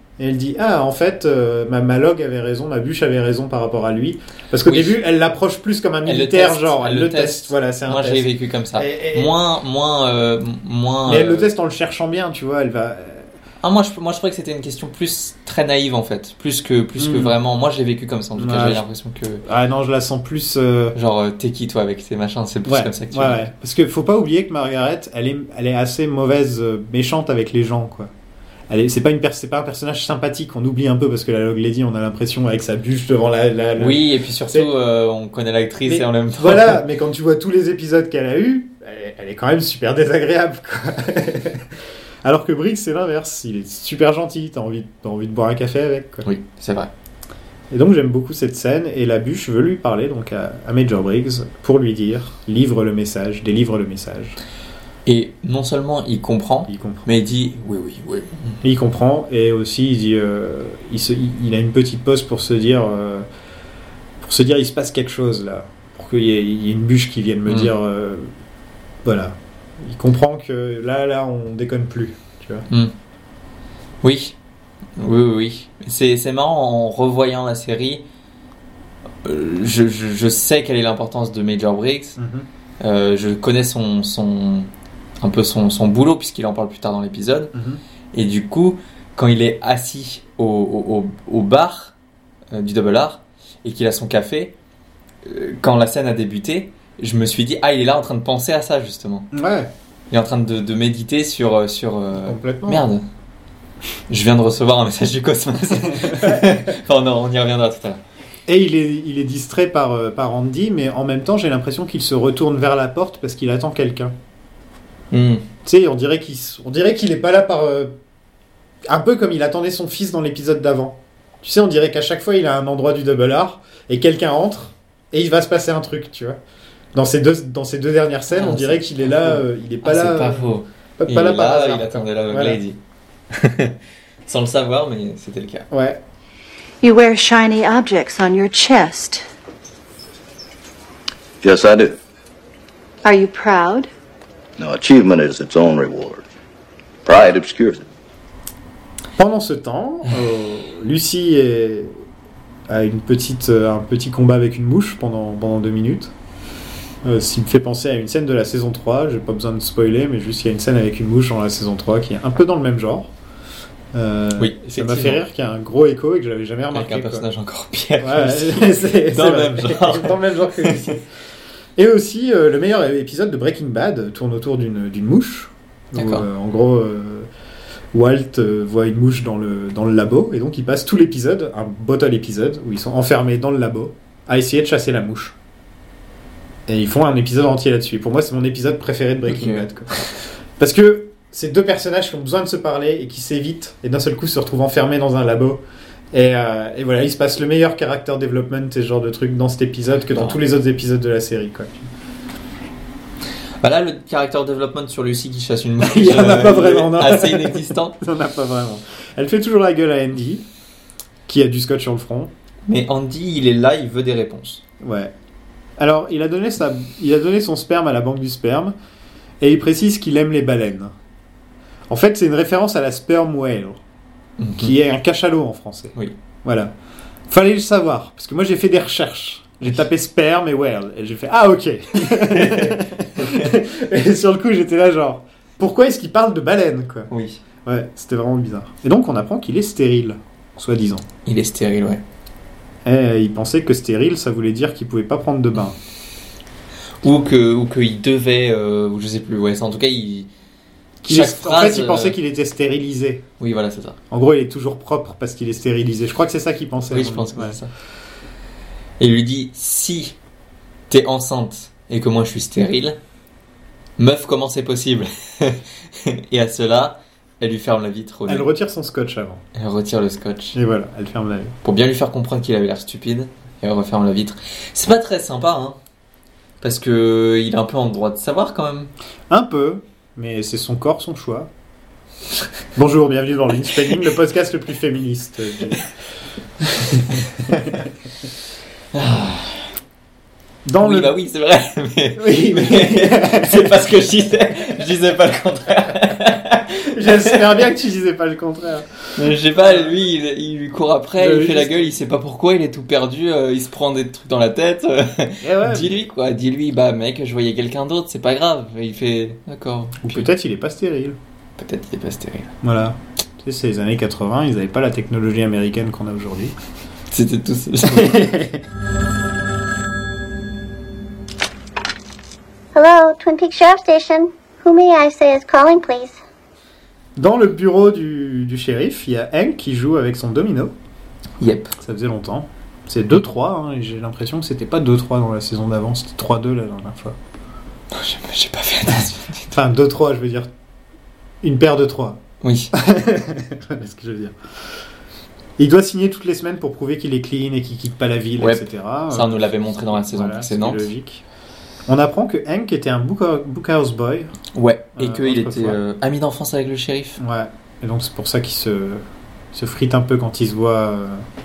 Et elle dit Ah, en fait, euh, ma malogue avait raison, ma bûche avait raison par rapport à lui. Parce qu'au Oui. début, elle l'approche plus comme un le militaire, teste, genre, elle, le teste. Voilà, c'est un Moi, je l'ai test. vécu comme ça. Et- et- Moins, moins, euh, moins. Mais elle euh, le teste en le cherchant bien, tu vois. Elle va. euh, Ah, moi, je, moi, je croyais que c'était une question plus très naïve en fait, plus que, plus que Mm. vraiment. Moi, j'ai vécu comme ça en tout Ouais, cas. J'ai je- l'impression que Ah non, je la sens plus. euh, genre euh, t'es qui toi avec tes machins, c'est plus Ouais, comme ça que tu. ouais, ouais. Parce qu'il faut pas oublier que Margaret, elle est, elle est assez mauvaise, euh, méchante avec les gens, quoi. Elle est- C'est pas, une per- c'est pas un personnage sympathique, on oublie un peu parce que la Log Lady, on a l'impression avec sa bûche devant la. la- la- Oui, et puis surtout, C'est- euh, on connaît l'actrice Mais et en même temps. Voilà, mais quand tu vois tous les épisodes qu'elle a eu, elle, est- elle est quand même super désagréable, quoi. Alors que Briggs, c'est l'inverse, il est super gentil, t'as envie, t'as envie de boire un café avec, quoi. Oui, c'est vrai. Et donc j'aime beaucoup cette scène et la bûche veut lui parler donc à, à Major Briggs pour lui dire livre le message, délivre le message. Et non seulement il comprend, Il comprend. mais il dit oui, oui, oui. Et il comprend et aussi il dit euh, il, se- il- il a une petite pause pour se dire euh, pour se dire il se passe quelque chose là pour qu'il y, ait- il y ait une bûche qui vienne me Mm. dire euh, voilà il comprend que là là on déconne plus tu vois Oui, oui, oui. oui. C'est c'est marrant en revoyant la série. euh, Je, je, je sais quelle est l'importance de Major Briggs. Mm-hmm. Euh, je connais son, son un peu son, son boulot puisqu'il en parle plus tard dans l'épisode. Et du coup, quand il est assis au, au, au- au bar euh, du Double R et qu'il a son café, euh, quand la scène a débuté, je me suis dit ah il est là en train de penser à ça justement. ouais Il est en train de, de méditer sur euh, sur euh, complètement Merde. Je viens de recevoir un message du cosmos. enfin, non, on y reviendra tout à l'heure. Et il est, il est distrait par, euh, par Andy, mais en même temps, j'ai l'impression qu'il se retourne vers la porte parce qu'il attend quelqu'un. Hmm. Tu sais, on dirait qu'il s- on dirait qu'il est pas là par. euh, un peu comme il attendait son fils dans l'épisode d'avant. Tu sais, on dirait qu'à chaque fois, il a un endroit du double R et quelqu'un entre et il va se passer un truc, tu vois. Dans ces deux, dans ces deux dernières scènes, Ah, on dirait c'est qu'il est pas là, faux. euh, il est pas Ah, là, c'est pas euh, faux. pas, Il pas là est par là, hasard. il attendait la Voilà. lady. Sans le savoir, mais c'était le cas. Ouais. You wear shiny objects on your chest. Yes, I do. Are you proud? Now, achievement is its own reward. Pride obscures it. Pendant ce temps, euh, Lucie est- a une petite, euh, un petit combat avec une mouche pendant, pendant deux minutes. Euh, ce qui me fait penser à une scène de la saison 3, j'ai pas besoin de spoiler, mais juste il y a une scène avec une mouche dans la saison 3 qui est un peu dans le même genre. Euh, Oui, ça m'a fait effectivement. rire qu'il y a un gros écho et que j'avais jamais Avec remarqué. un quoi. personnage encore pire. Ouais, c'est- c'est Dans le vrai. même genre. Dans le même genre que Lucy. Et aussi, euh, le meilleur épisode de Breaking Bad tourne autour d'une d'une mouche. Où, D'accord. euh, en gros, euh, Walt euh, voit une mouche dans le, dans le labo et donc il passe tout l'épisode, un bottle épisode, où ils sont enfermés dans le labo à essayer de chasser la mouche. Et ils font un épisode entier là-dessus. Pour moi, c'est mon épisode préféré de Breaking Ok. Bad. quoi. Parce que ces deux personnages qui ont besoin de se parler et qui s'évitent et d'un seul coup se retrouvent enfermés dans un labo. Et, euh, et voilà, il se passe le meilleur character development et ce genre de truc dans cet épisode que dans D'accord. tous les autres épisodes de la série. Quoi. Bah là, le caractère développement sur Lucie qui chasse une mouche. Il y en a euh, pas vraiment, non. Assez inexistant. Ça n'a pas vraiment. Elle fait toujours la gueule à Andy, qui a du scotch sur le front. Mais Andy, il est là, il veut des réponses. Ouais. Alors, il a donné, sa... il a donné son sperme à la banque du sperme, et il précise qu'il aime les baleines. En fait, c'est une référence à la sperm whale, qui est un cachalot en français. Mmh. Oui. Voilà. Fallait le savoir, parce que moi j'ai fait des recherches. J'ai tapé sperme et whale, et j'ai fait Ah, ok Et sur le coup, j'étais là, genre, pourquoi est-ce qu'il parle de baleine, quoi Oui. Ouais, c'était vraiment bizarre. Et donc, on apprend qu'il est stérile, soi-disant. Il est stérile, ouais. Et euh, il pensait que stérile, ça voulait dire qu'il pouvait pas prendre de bain. Ou que, ou qu'il devait, euh, ou je sais plus, ouais. c'est- En tout cas, il. Qu'il chaque est- en phrase, fait, il pensait euh, qu'il était stérilisé. Oui, voilà, c'est ça. En gros, il est toujours propre parce qu'il est stérilisé. Je crois que c'est ça qu'il pensait. Oui, je pense que Ouais. c'est ça. Et il lui dit si t'es enceinte et que moi je suis stérile, meuf, comment c'est possible Et à cela, elle lui ferme la vitre. au nez. Elle retire son scotch avant. Elle retire le scotch Et voilà, elle ferme la pour bien lui faire comprendre qu'il avait l'air stupide. Et elle referme la vitre. C'est pas très sympa, hein Parce que il est un peu en droit de savoir quand même. Un peu, mais c'est son corps, son choix. Bonjour, bienvenue dans Linspanning, le podcast le plus féministe. Dans oui, le bah oui, c'est vrai. Mais, Oui, mais- mais c'est pas ce que je disais. Je disais pas le contraire. J'espère bien que tu disais pas le contraire. Je sais pas, lui, il, il lui court après, Euh, il fait la juste- gueule, il sait pas pourquoi, il est tout perdu, euh, il se prend des trucs dans la tête. euh, Eh ouais. Dis-lui quoi, dis-lui, bah mec, je voyais quelqu'un d'autre, c'est pas grave. Et il fait, d'accord. Ou Puis, peut-être il est pas stérile. Peut-être il est pas stérile. Voilà. Tu sais, c'est les années 80, ils n'avaient pas la technologie américaine qu'on a aujourd'hui. C'était tous. Hello, Twin Peaks Sheriff Station. Who may I say is calling, please? Dans le bureau du, du shérif, il y a Hank qui joue avec son domino. yep. Ça faisait longtemps. C'est 2-3, hein, et j'ai l'impression que c'était pas 2-3 dans la saison d'avant, c'était 3-2 la dernière fois. Oh, J'ai j'ai pas fait attention. Enfin, 2-3, je veux dire. Une paire de 3. Oui. Voilà ce que je veux dire. Il doit signer toutes les semaines pour prouver qu'il est clean et qu'il quitte pas la ville, Ouais, etc. ça, on nous l'avait montré dans la saison Voilà, c'est précédente. logique. On apprend que Hank était un book- bookhouse boy. Ouais. Et Euh, qu'il autrefois. était euh, ami d'enfance avec le shérif. Ouais. Et donc c'est pour ça qu'il se, se frite un peu quand il se voit. euh,